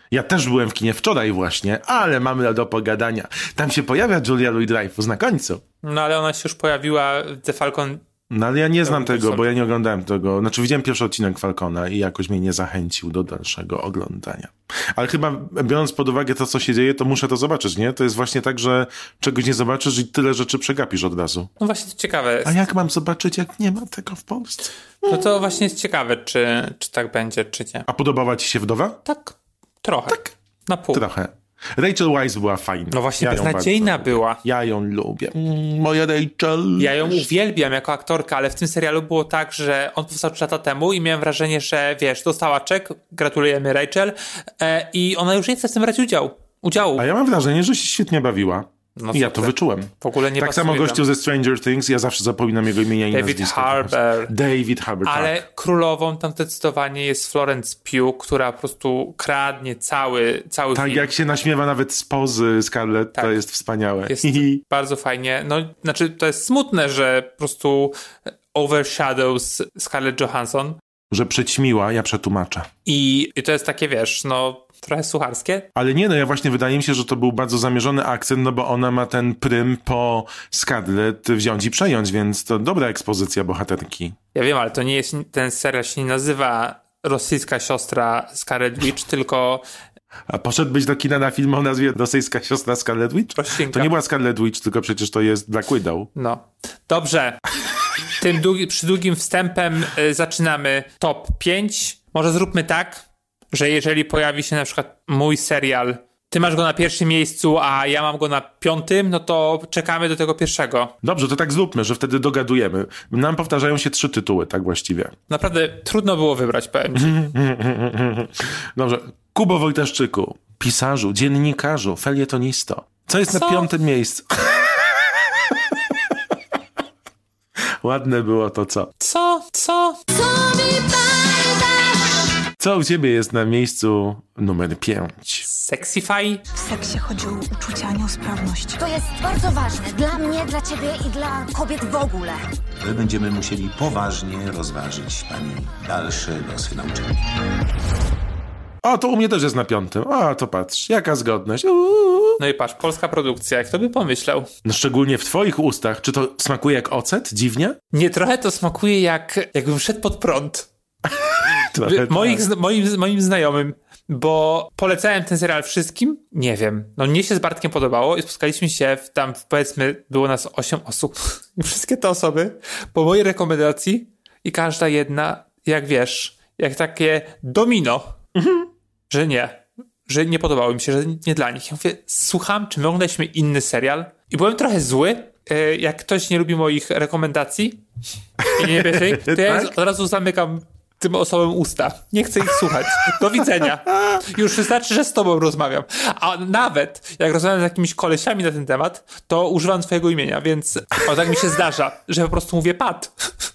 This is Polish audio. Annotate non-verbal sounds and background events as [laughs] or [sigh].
Ja też byłem w kinie wczoraj właśnie, ale mamy do pogadania. Tam się pojawia Julia Louis-Dreyfus na końcu. No ale ona się już pojawiła w The Falcon no ale ja nie znam tego, bo ja nie oglądałem tego. Znaczy widziałem pierwszy odcinek Falcona i jakoś mnie nie zachęcił do dalszego oglądania. Ale chyba biorąc pod uwagę to, co się dzieje, to muszę to zobaczyć, nie? To jest właśnie tak, że czegoś nie zobaczysz i tyle rzeczy przegapisz od razu. No właśnie to ciekawe jest. A jak mam zobaczyć, jak nie ma tego w Polsce? No to właśnie jest ciekawe, czy, czy tak będzie, czy nie. A podobała ci się Wdowa? Tak, trochę. Tak? Na pół. Trochę. Rachel Weisz była fajna. No właśnie, ja beznadziejna była. Ja ją lubię. Mm, moja Rachel. Ja ją uwielbiam jako aktorka, ale w tym serialu było tak, że on powstał 3 lata temu i miałem wrażenie, że wiesz, dostała czek, gratulujemy Rachel e, i ona już nie chce w tym brać udział. udziału. A ja mam wrażenie, że się świetnie bawiła. No ja to wyczułem. W ogóle nie Tak samo gościu ze Stranger Things, ja zawsze zapominam jego imienia i David nazwiska. Harbour. David Harbour, Ale tak. królową tam zdecydowanie jest Florence Pugh, która po prostu kradnie cały, cały tak, film. jak się naśmiewa nawet z pozy Scarlett, tak. to jest wspaniałe. Jest [laughs] bardzo fajnie. No, znaczy, to jest smutne, że po prostu overshadows Scarlett Johansson. Że przećmiła, ja przetłumaczę. I, I to jest takie, wiesz, no trochę sucharskie. Ale nie, no ja właśnie wydaje mi się, że to był bardzo zamierzony akcent, no bo ona ma ten prym po Scarlett wziąć i przejąć, więc to dobra ekspozycja bohaterki. Ja wiem, ale to nie jest, ten serial się nie nazywa rosyjska siostra Scarlet Witch, tylko a poszedłbyś do kina na film o nazwie rosyjska siostra Scarlet Witch? To nie była Scarlet Witch, tylko przecież to jest Black Widow. No. Dobrze. Tym długi, przy długim wstępem y, zaczynamy top 5. Może zróbmy tak, że jeżeli pojawi się na przykład mój serial, ty masz go na pierwszym miejscu, a ja mam go na piątym, no to czekamy do tego pierwszego. Dobrze, to tak zróbmy, że wtedy dogadujemy. Nam powtarzają się trzy tytuły, tak właściwie. Naprawdę trudno było wybrać, powiem [laughs] Dobrze. Kubo Wojtaszczyku, pisarzu, dziennikarzu, felietonisto. Co jest Co? na piątym miejscu? [laughs] Ładne było to co. Co? Co? Co mi co u ciebie jest na miejscu numer 5? Sexify? W seksie chodzi o uczucia, a nie o sprawność. To jest bardzo ważne dla mnie, dla ciebie i dla kobiet w ogóle. My będziemy musieli poważnie rozważyć pani dalsze losy nauczania. O, to u mnie też jest na piątym. O, to patrz, jaka zgodność. Uuu. No i patrz, polska produkcja, jak to by pomyślał? No, szczególnie w twoich ustach. Czy to smakuje jak ocet? Dziwnie? Nie, trochę to smakuje jak, jakbym szedł pod prąd. Trochę tak. Moich, moim, moim znajomym, bo polecałem ten serial wszystkim. Nie wiem. No mnie się z Bartkiem podobało i spotkaliśmy się w, tam, powiedzmy, było nas 8 osób. [laughs] I wszystkie te osoby, po mojej rekomendacji i każda jedna, jak wiesz, jak takie domino, że nie. Że nie podobało mi się, że nie dla nich. Ja mówię, słucham, czy my oglądaliśmy inny serial? I byłem trochę zły, e, jak ktoś nie lubi moich rekomendacji i nie bierze to ja [laughs] Tak? od razu zamykam tym osobom usta. Nie chcę ich słuchać. Do widzenia. Już wystarczy, że z tobą rozmawiam. A nawet jak rozmawiam z jakimiś kolesiami na ten temat, to używam twojego imienia, więc o tak mi się zdarza, że po prostu mówię Pat.